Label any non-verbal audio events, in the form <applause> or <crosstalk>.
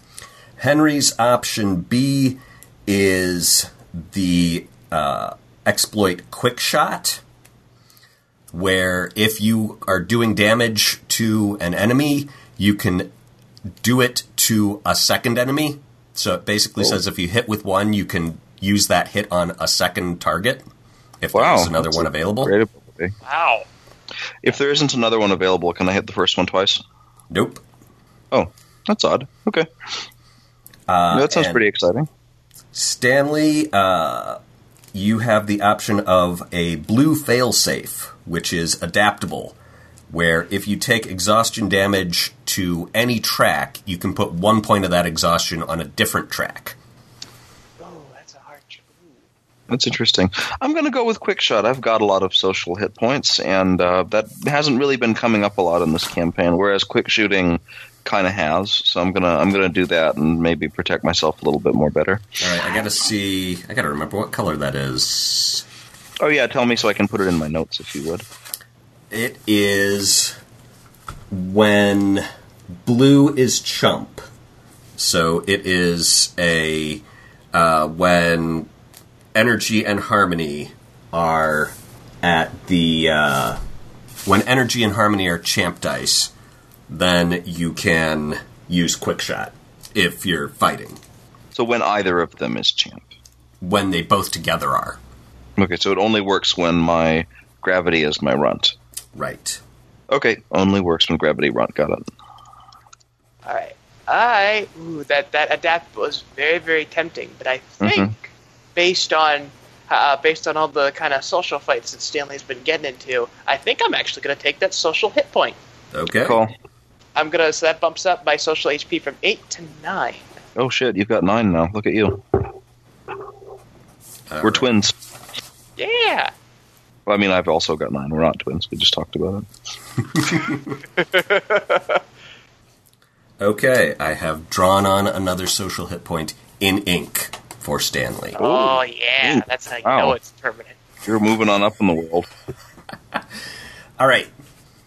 Henry's option B is the uh, exploit quick shot, where if you are doing damage to an enemy, you can do it to a second enemy. So it basically Cool. says if you hit with one, you can use that hit on a second target If Wow, there's another that's one available. Wow. If there isn't another one available, can I hit the first one twice? Nope. Oh, that's odd. Okay, Uh, that sounds pretty exciting. Stanley, uh, you have the option of a blue failsafe, which is adaptable, where if you take exhaustion damage to any track, you can put one point of that exhaustion on a different track. Oh, that's a hard. That's interesting. I'm going to go with quick shot. I've got a lot of social hit points, and uh, that hasn't really been coming up a lot in this campaign. Whereas quick shooting kind of has. So I'm gonna I'm gonna do that and maybe protect myself a little bit more better. All right, I gotta see. I gotta remember what color that is. Oh yeah, tell me so I can put it in my notes if you would. It is when blue is chump. So it is a uh, when energy and harmony are at the uh, when energy and harmony are champ dice, then you can use quick shot if you're fighting. So when either of them is champ. When they both together are Okay, so it only works when my gravity is my runt. Right. Okay, only works when gravity runt. Got it. All right. I ooh, that that adapt was very very tempting, but I think based on uh, based on all the kind of social fights that Stanley's been getting into, I think I'm actually going to take that social hit point. Okay. Cool. I'm gonna so that bumps up my social HP from eight to nine. Oh shit, you've got nine now. Look at you. All We're right. twins. Yeah. Well, I mean, I've also got nine. We're not twins. We just talked about it. <laughs> Okay, I have drawn on another social hit point in ink for Stanley. Oh yeah, that's how you Wow. know it's permanent. You're moving on up in the world. <laughs> All right,